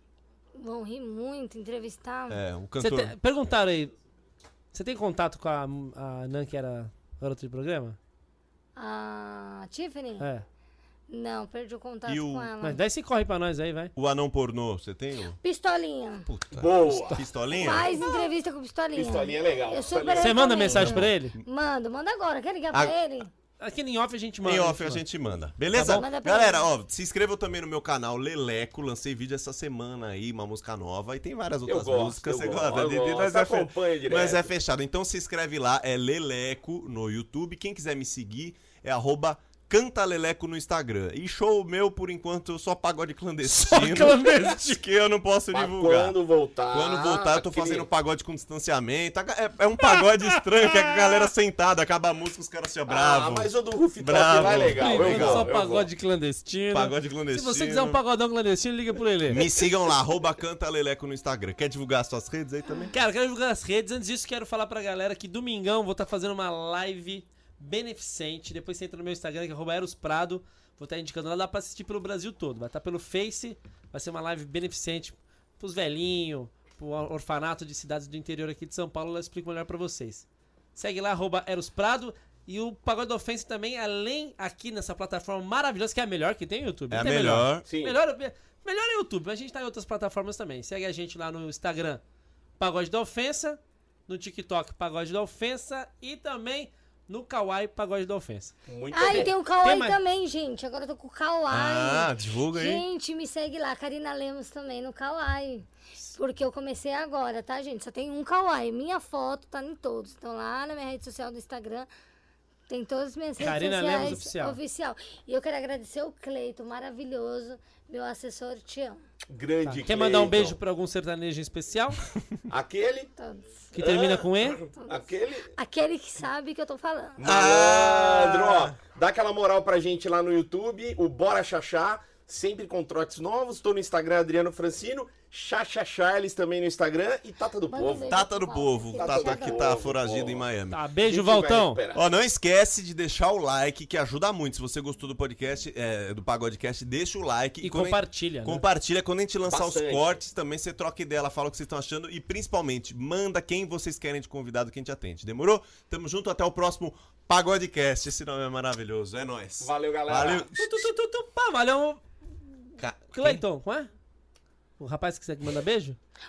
Vão rir muito, entrevistar. É, o Você cantor. te- Perguntaram aí. Você tem contato com a, a Nan, que era garota de programa? A Tiffany? É. Não, perdi o contato E o- com ela. Mas daí se corre pra nós aí, vai. O anão pornô, você tem? o- Pistolinha. Puta. Boa. Pistolinha? Faz entrevista com o Pistolinha. Pistolinha é legal. Eu sou pistolinha. Você manda recomendo. mensagem pra ele? Manda, manda agora. Quer ligar Ah, pra ele? Aqui em off a gente manda. Em off a gente manda. Beleza? Tá bom? Manda pra Galera, mim. ó, se inscrevam também no meu canal Leleco. Lancei vídeo essa semana aí, uma música nova. E tem várias outras gosto, músicas. eu Você gosto, gosta? eu Didi? gosto. Mas, é Acompanha fe... direto. Mas é fechado. Então se inscreve lá, é Leleco no YouTube. Quem quiser me seguir é arroba Cantaleleco no Instagram. E show meu, por enquanto, eu só pagode clandestino. Só clandestino. que eu não posso Mas divulgar. quando voltar. Quando voltar, eu Ah, tô aquele- fazendo pagode com distanciamento. É, é um pagode estranho, que é a galera sentada, acaba a música, os caras se Ah, abravam. mas o do Rooftop Bravo. lá é legal. Eu Primeiro vou, só eu vou. pagode clandestino. Pagode Se clandestino. você quiser um pagodão clandestino, liga pro Lelê. Me sigam lá, arroba Canta Leleco no Instagram. Quer divulgar suas redes aí também? Cara, quero divulgar as redes. Antes disso, quero falar pra galera que domingão vou estar fazendo uma live beneficente. Depois você entra no meu Instagram, que é arroba Eros Prado. Vou estar indicando lá, dá pra assistir pelo Brasil todo. Vai estar pelo Face, vai ser uma live beneficente pros velhinhos, pro or- orfanato de cidades do interior aqui de São Paulo. Eu explico melhor pra vocês. Segue lá, arroba Eros Prado. E o Pagode da Ofensa também, além aqui nessa plataforma maravilhosa, que é a melhor que tem no YouTube. É a Não tem melhor. Sim. Melhor, melhor é o YouTube, mas a gente tá em outras plataformas também. Segue a gente lá no Instagram, Pagode da Ofensa, no TikTok, Pagode da Ofensa e também no Kawaii, Pagode da Ofensa. Muito Ah, e bem. tem o Kawaii Tem mais- também, gente. Agora eu tô com o Kawaii. Ah, divulga aí. gente, me segue lá, Karina Lemos também no Kawaii. Porque eu comecei agora, tá, gente? Só tem um Kawaii. Minha foto tá em todos. Então lá na minha rede social do Instagram. Tem todas as minhas redes Karina sociais. Lemos Oficial. oficial. E eu quero agradecer o Cleito, maravilhoso, meu assessor, te amo. Tá. Grande Quer mandar um Cleiton. beijo pra algum sertanejo em especial? Aquele. Todos. Que termina com E? Aquele. Aquele que sabe que eu tô falando. Malandro, ó. Dá aquela moral pra gente lá no YouTube, o Bora Xaxá, sempre com trotes novos. Tô no Instagram, Adriano Francino, Xaxá Charles também no Instagram e Tata do Manda um Povo. beijo. Tata do Povo, Tata Tata do que Povo, tá foragido pô. em Miami. Tá, A gente beijo, vai Valtão. recuperar. Ó, não esquece de deixar o like, que ajuda muito. Se você gostou do podcast, é, do Pagodecast, deixa o like. E quando a gente- compartilha. né? Compartilha. Quando a gente lançar os Bastante. cortes, também você troca ideia, ela fala o que vocês estão achando e principalmente manda quem vocês querem de convidado que a gente atende. Demorou? Tamo junto, até o próximo Pagodecast. Esse nome é maravilhoso, é nóis. Valeu, galera. Valeu. Tu, tu, tu, tu, tu, pá, valeu. Ca- Cleiton, como é? O rapaz que você manda beijo?